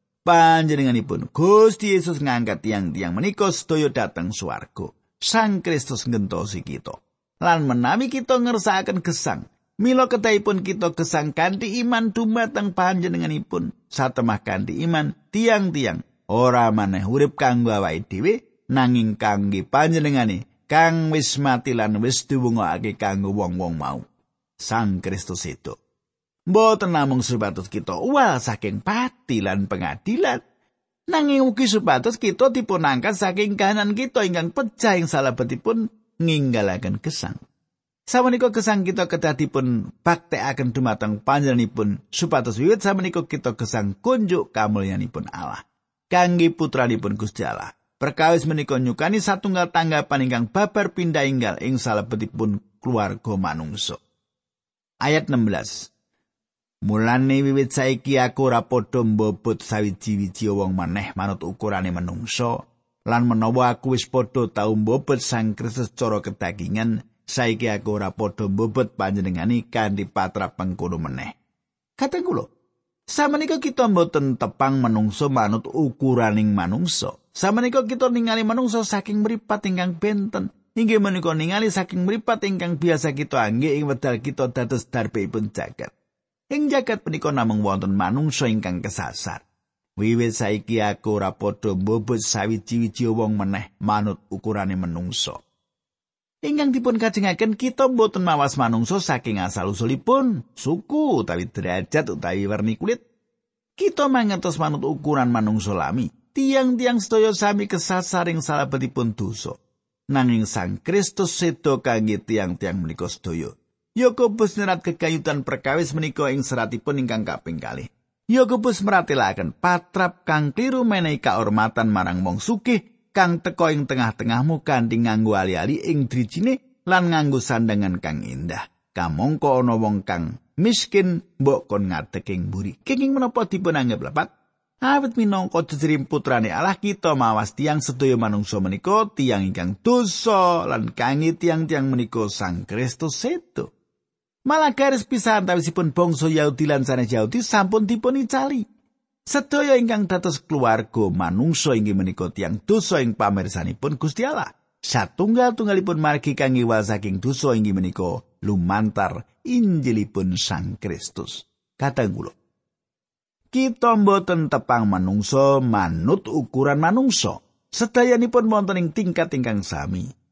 Panjenenganipun Gusti Yesus ngangkat tiang-tiang menika sedaya dhateng swarga Sang Kristus ngentosi kita. Lan menami kita ngersakaken gesang, mila kedahipun kita gesang kanthi iman dumateng panjenenganipun. Satemah kanthi iman tiang-tiang ora maneh urip kanggo awake dhewe nanging kangge panjenengane kang wis mati lan wis diwungokake kanggo wong-wong mau. Sang Kristus itu. Mboten namung supados kita uwal saking pati lan pengadilan, Nanging ugi supados kita dipun angkat saking kahanan kita ingkang pecah ing salebetipun ninggalaken gesang. Sawenika gesang kita kedah dipun baktekaken dumateng panjenenganipun supados wiwit sawenika kita gesang kunjuk kamulyanipun Allah. Kangge putranipun Gusti Allah. Perkawis menika nyukani satunggal tanggapan ingkang babar pindah inggal ing salebetipun keluarga manungsa. Ayat 16. Mulane wiwit saiki aku ora padha mbobot sawiji-wiji wong maneh manut ukurane manungsa lan menawa aku wis padha tau mbobot Sang Kristus cara kedagingan saiki aku ora padha mbobot panjenengani kanthi patrap pengkono meneh. Kateng kula, samenika kita mboten tepang manungsa manut ukuraning manungsa. Samenika kita ningali manungsa saking mripat ingkang benten. Inggih menika ningali saking mripat ingkang biasa kita anggih ing wedal kita dados darbeipun jagat. Ing jagat punika namung wonten manungsa ingkang kesasar. Wiwit saiki aku ora padha mbobot sawiji-wiji wong meneh manut ukurane manungsa. Ingkang dipun kajengaken kita mboten mawas manungsa saking asal usulipun, suku utawi derajat utawi werni kulit. Kita mangertos manut ukuran manungsa lami. Tiang-tiang sedaya sami kesasar ing salebetipun dosa. Nanging Sang Kristus sedo kangge tiang-tiang menika sedaya. Yakobus nyerat kekayutan perkawis menika ing seratipun ingkang kaping kalih. Yakobus meratelaken patrap kang kliru menehi kaurmatan marang wong sugih kang teka ing tengah-tengahmu kanthi nganggo ali-ali ing drijine lan nganggo sandangan kang indah. Kamangka ana wong kang miskin mbok kon ngadeg ing mburi. Kenging menapa dipun anggap lepat? Awit minangka jejerim putrane Allah kita mawas tiang sedaya manungsa menika tiang ingkang dosa lan kangi tiang-tiang menika Sang Kristus seto. Malah garis pisah antawisipun bangsa Yahudi lan sanes Yahudi sampun dipun icali. Sedaya ingkang dados keluarga manungsa inggih menika tiang dosa ing pamirsanipun Gusti Allah. Satunggal-tunggalipun margi kangge wal saking dosa inggih menika lumantar Injilipun Sang Kristus. Kadang kula Kita mboten tepang manungsa manut ukuran manungsa. Sedayanipun wonten ing tingkat ingkang sami.